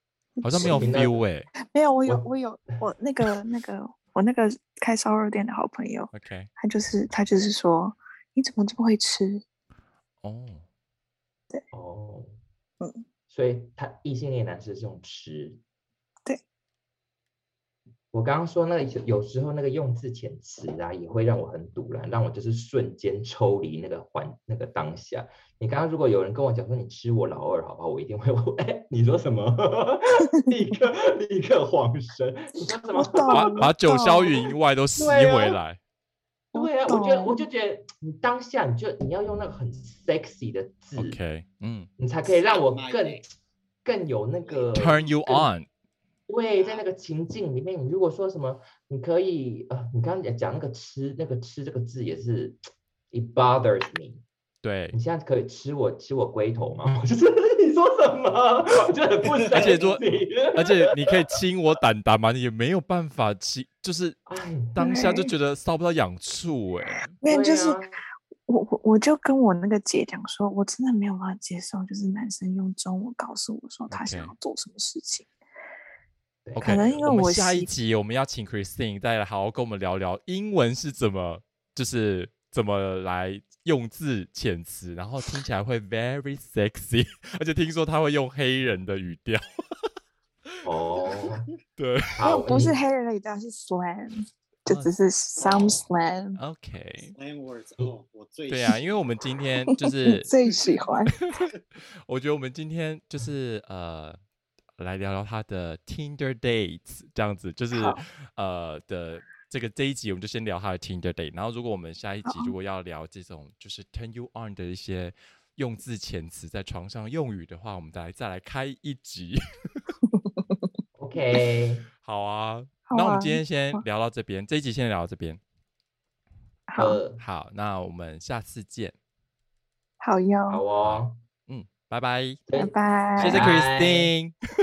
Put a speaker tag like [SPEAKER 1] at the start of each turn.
[SPEAKER 1] 好像没 有
[SPEAKER 2] 应该
[SPEAKER 1] feel 哎、
[SPEAKER 3] 没有，我有
[SPEAKER 2] 我
[SPEAKER 3] 我有我那个那个我那个开烧肉店的好朋友，
[SPEAKER 1] OK，
[SPEAKER 3] 他就是他就是说你怎么这么会吃？
[SPEAKER 1] 哦，
[SPEAKER 2] 哦，
[SPEAKER 3] 嗯
[SPEAKER 2] 所以他异性恋男生是用吃，
[SPEAKER 3] 对。
[SPEAKER 2] 我刚刚说那个有时候那个用字遣词啊，也会让我很堵然，让我就是瞬间抽离那个环那个当下。你刚刚如果有人跟我讲说你吃我老二好不好，我一定会 哎，你说什么？ 立刻立刻 晃神，你说什么
[SPEAKER 3] 我？懂
[SPEAKER 1] 把
[SPEAKER 3] 我
[SPEAKER 1] 把九霄
[SPEAKER 3] 懂
[SPEAKER 1] 云外都吸
[SPEAKER 2] 对啊
[SPEAKER 1] 回来，
[SPEAKER 3] 我
[SPEAKER 2] 对啊，我觉得我
[SPEAKER 3] 哦懂
[SPEAKER 2] 就觉得你当下你就你要用那个很 sexy 的字
[SPEAKER 1] OK，嗯
[SPEAKER 2] 你才可以让我
[SPEAKER 4] My
[SPEAKER 2] 更
[SPEAKER 4] dick
[SPEAKER 2] 更有那个
[SPEAKER 1] ，Turn you
[SPEAKER 2] 更
[SPEAKER 1] on，
[SPEAKER 2] 对，在那个情境里面，你如果说什么，你可以呃，你刚刚讲讲那个吃那个吃这个字也是，it bothers me。
[SPEAKER 1] 对
[SPEAKER 2] 你，现在可以吃我吃我龟头吗？我 就是你说什么，我觉得很不
[SPEAKER 1] 而且说
[SPEAKER 2] sexy
[SPEAKER 1] 而且你可以亲我胆胆嘛，你也没有办法亲，就是
[SPEAKER 2] 哎，
[SPEAKER 1] 当下就
[SPEAKER 3] 对
[SPEAKER 1] 觉得搔不到痒处哎、
[SPEAKER 3] 没有，
[SPEAKER 2] 对
[SPEAKER 3] 就是
[SPEAKER 2] 啊
[SPEAKER 3] 我我我就跟我那个姐讲说，我真的没有办法接受，就是男生用中文告诉我说他想
[SPEAKER 1] OK
[SPEAKER 3] 要做什么事情。
[SPEAKER 2] 对
[SPEAKER 1] OK，
[SPEAKER 3] 可能因为
[SPEAKER 1] 我们
[SPEAKER 3] 我
[SPEAKER 1] 下一
[SPEAKER 3] 习
[SPEAKER 1] 集我们要请 Christine 再来好好跟我们聊聊英文是怎么，就是怎么来用字遣词，然后听起来会 very sexy，而 且听说他会用黑人的语 调，
[SPEAKER 2] 哦，
[SPEAKER 1] 对
[SPEAKER 3] 没
[SPEAKER 2] 好，嗯
[SPEAKER 3] 有，不是
[SPEAKER 2] 你
[SPEAKER 3] 黑人的语调，是 slang，就
[SPEAKER 1] 哦
[SPEAKER 3] 只是 some slang。
[SPEAKER 1] ，OK，
[SPEAKER 4] slang words 哦，我最
[SPEAKER 1] 对
[SPEAKER 4] 喜
[SPEAKER 1] 啊，因为我们今天就
[SPEAKER 3] 你
[SPEAKER 1] 是
[SPEAKER 3] 最喜欢
[SPEAKER 1] 我觉得我们今天就是呃，来聊聊他的 Tinder dates 这样子，就是
[SPEAKER 3] 好
[SPEAKER 1] 呃的这个这一集我们就先聊他的 Tinder date，然后如果我们下一集
[SPEAKER 3] 好
[SPEAKER 1] 如果要聊这种就是 turn you on 的一些用字遣词在床上用语的话，我们来再来开一集。
[SPEAKER 2] OK，
[SPEAKER 1] 好啊，
[SPEAKER 3] 好
[SPEAKER 1] 那我
[SPEAKER 3] 啊
[SPEAKER 1] 们今天先
[SPEAKER 3] 好
[SPEAKER 1] 聊到这边，这一集先聊到这边。
[SPEAKER 3] 好
[SPEAKER 2] 呃，
[SPEAKER 1] 好，那我们下次见。
[SPEAKER 3] 好
[SPEAKER 2] 好
[SPEAKER 3] 哟，
[SPEAKER 2] 哦，
[SPEAKER 1] 嗯，拜拜。
[SPEAKER 2] 真
[SPEAKER 3] 拜拜，
[SPEAKER 1] 谢谢
[SPEAKER 2] 拜
[SPEAKER 1] Christine。